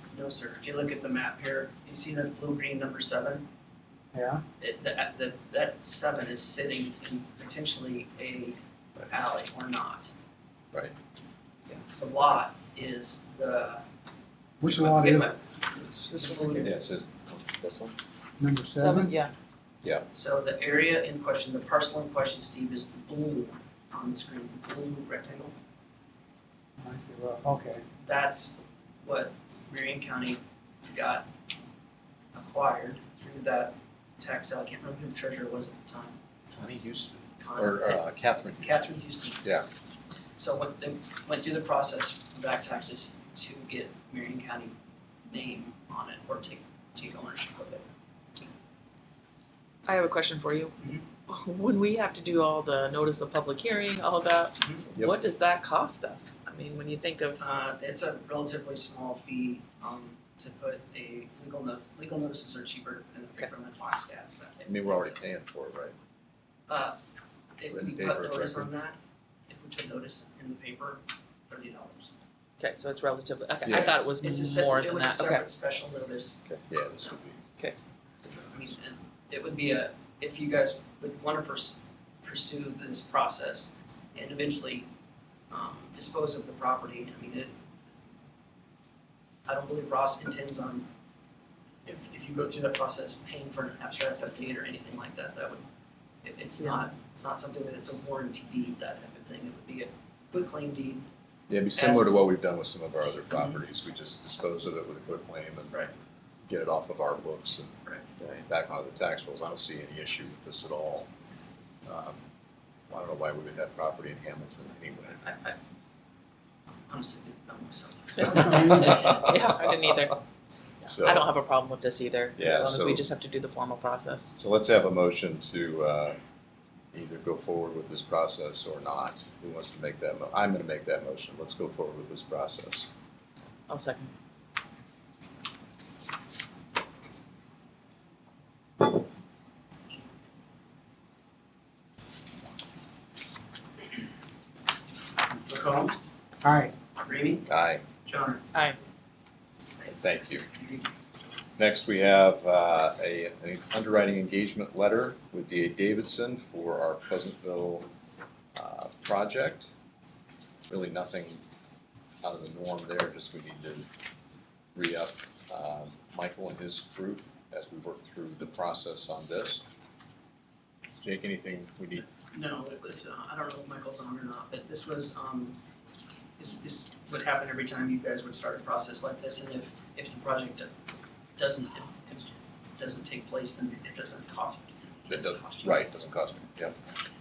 No, sir. If you look at the map here, you see that blue green number seven? yeah? It, that, that, that seven is sitting in potentially a alley or not. Right. Yeah. The lot is the. Which lot is it? This blue- Yeah, it says, this one? number Seven, seven? yeah, So the area in question, the parcel in question, Steve, is the blue on the screen, the blue rectangle. I see, well, okay, That's what Marion County got acquired through that tax sale. I can't remember who the treasurer was at the time. Connie Houston, Con- or uh, Catherine. Houston. Catherine Houston. Yeah. So went, they went through the process of back taxes to get Marion County name on it or take, take ownership of it. I have a question for you. Mm-hmm. When we have to do all the notice of public hearing, all that, Mm-hmm. Yep. what does that cost us? I mean, when you think of, Uh, it's a relatively small fee, um, to put a legal notice, legal notices are cheaper than the paper and file stats, that I type. mean, we're already paying for it, right? Uh, if we Written put paper, notice correct. on that, if we put notice in the paper, thirty dollars. okay, so it's relatively, okay, I Yeah. thought it was It's a more separate, it than was a that, okay. separate special notice, Yeah, this would be. I mean, and it would be a, if you guys would wanna pers- pursue this process and eventually, um, dispose of the property, I mean, it, I don't believe Ross intends on, if, if you go through that process, paying for an abstract of deed or anything like that, that would, it, it's Yeah. not, it's not something that it's a warranty deed, that type of thing, it would be a quick claim deed, Yeah, it'd be similar to what we've done with some of our other properties. We just dispose of it with a quick claim and Right. get it off of our books Right. and back onto the tax rolls. I don't see any issue with this at all. Um, I don't know why we would have property in Hamilton anyway. I, I, honestly, I'm myself. Yeah, I didn't either. So- I don't have a problem with this either, Yeah, as long as we so- just have to do the formal process. So let's have a motion to uh, either go forward with this process or not. Who wants to make that? mo- I'm going to make that motion. Let's go forward with this process. I'll second. McCollum, aye, Ramey, Aye. Johnner. Aye. Thank you. Next, we have uh, a, an underwriting engagement letter with DA Davidson for our Pleasantville uh, project. Really nothing out of the norm there, just we need to re-up um, Michael and his group as we work through the process on this. Jake, anything we need? No, it was, uh, I don't know if Michael's on or not, but this was, um, this, this would happen every time you guys would start a process like this, and if, if the project do- doesn't, if- if doesn't take place, then it doesn't cost. it That does, cost you. right, doesn't cost me, yeah.